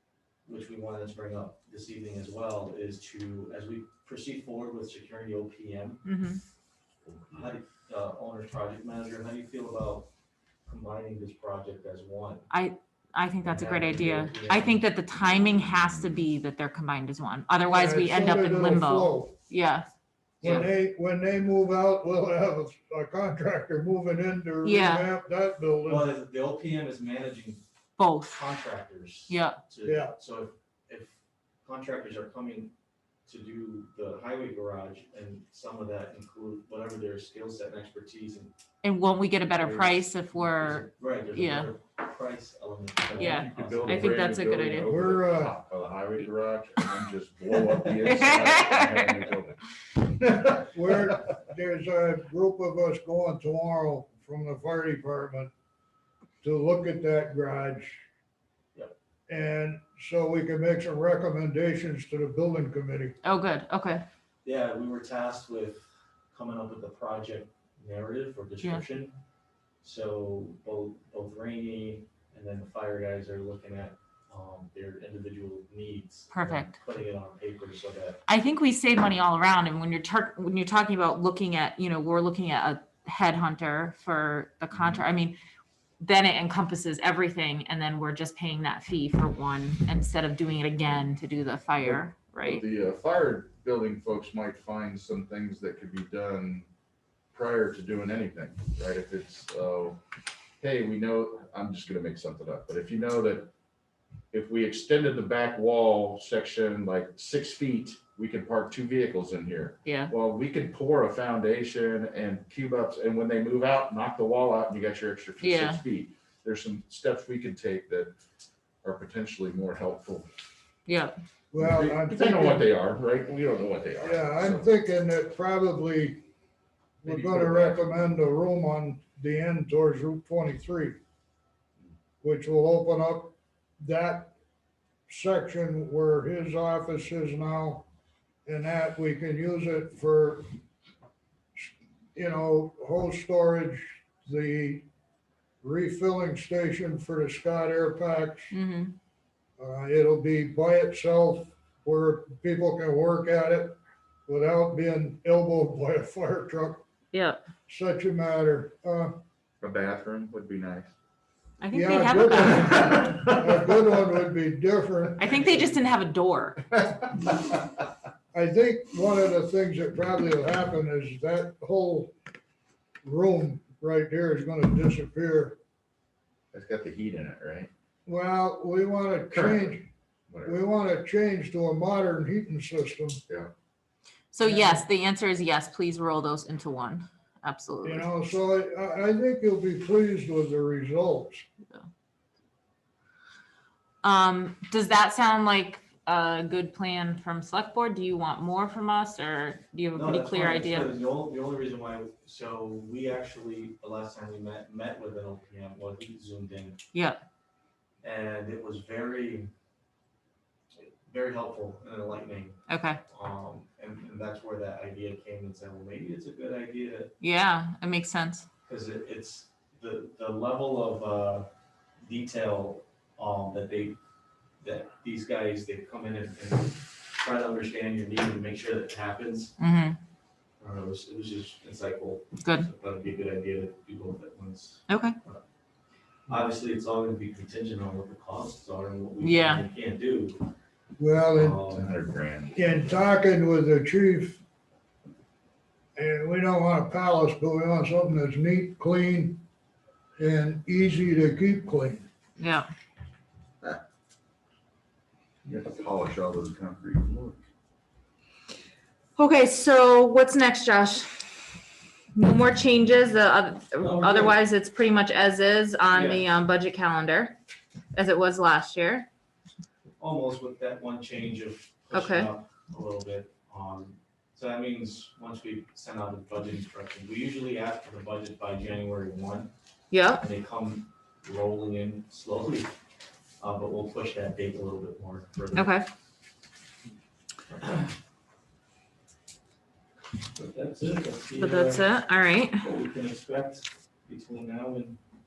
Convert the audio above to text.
which we wanted to bring up this evening as well, is to, as we proceed forward with securing the OPM, Mm-hmm. how do, uh, owner's project manager, how do you feel about combining this project as one? I think that's a great Yeah, idea. yeah. I think that the timing has to be that they're combined as one. Otherwise, Yeah, we so end up that in it'll limbo. flow. Yeah, When Yeah. they, when they move out, we'll have a contractor moving in to Yeah. revamp that building. Well, the the OPM is managing both. contractors. Yeah, to- Yeah. So if, if contractors are coming to do the highway garage and some of that include whatever their skill set and expertise and. and won't we get a better There's- price if we're, there's a- Right, there's a yeah. better price element. to that. Yeah. You could build I a think brand that's new a good building idea. over the We're, uh, top Of the highway garage and then just blow up the inside. and have a new building. Where, there's a group of us going tomorrow from the fire department to look at that garage. Yep. And so we can make some recommendations to the building committee. oh, good, okay, Yeah, we were tasked with coming up with a project narrative or description. So both, both Rainy and then the fire guys are looking at, um, their individual needs. and Perfect. Putting it on paper so that I think we save money all around. And when you're tur- when you're talking about looking at, you know, we're looking at a headhunter for Mm-hmm. the contract. I mean, then it encompasses everything, and then we're just paying that fee for one instead of doing it again to do the fire, right? The uh, fire building folks might find some things that could be done prior to doing anything, right? If it's, oh, hey, we know, I'm just gonna make something up, but if you know that if we extended the back wall section like six feet, we could park two vehicles in here. Yeah, Well, we could pour a foundation and cube ups, and when they move out, knock the wall out, and you got your extra feet- Yeah. six feet. There's some steps we can take that are potentially more helpful. yeah, Well, I'm Depending on thinking, what they are, right? We don't know what they are. yeah, I'm so. thinking that probably we're Maybe gonna put it back. recommend a room on the end towards Route twenty-three, which will open up that section where his office is now, and that we can use it for, you know, hose storage, the refilling station for the Scott Air Packs. hmm Uh, it'll be by itself where people can work at it without being elbowed by a fire truck yeah. such a matter. Uh, A bathroom would be nice. I think Yeah, they have a good one. bathroom. a good one would be different. I think they just didn't have a door. I think one of the things that probably will happen is that whole room right there is gonna disappear. It's got the heat in it, right? Well, we wanna change, Whatever. we wanna change to a modern heating system, So Yeah. yes, the answer is yes, please roll those into one. you Absolutely. know, so I- I, I think you'll be pleased with the results. Um, does that sound like a good plan from select board? Do you want more from us or do you have a No, pretty that's clear fine. idea? So The only, the only reason why, so we actually, the last time we met, met with an OPM, well, he zoomed in. Yeah. And it was very, very helpful and enlightening. Okay, Um, and, and that's where that idea came and said, well, maybe it's a good idea, yeah, it makes sense. because it, it's the, the level of, uh, detail, um, that they, that these guys, they come in and and try to understand your need and make sure that it happens. hmm I don't know, it was, it was just insightful. Good. So That'd be a good idea to do both at once. okay, Obviously, it's all gonna be contingent on what the costs are and what we Yeah. can and can't do. Well, and It's Um, 100 grand. in talking with the chief, and we don't want a palace, but we want something that's neat, clean, and easy to keep clean. yeah, You have to polish all those concrete floors. okay, so what's next, Josh? No more changes, the, oth- No, we're good. otherwise it's pretty much as is on Yeah. the, um, budget calendar, as it was last year. Almost with that one change of pushing Okay. up a little bit. Um, so that means once we send out the budget instructions, we usually ask for the budget by January one. Yep, And they come rolling in slowly. Uh, but we'll push that date a little bit more. further. okay, But That's it. That's the, but uh, that's it, all right. what we can expect between now and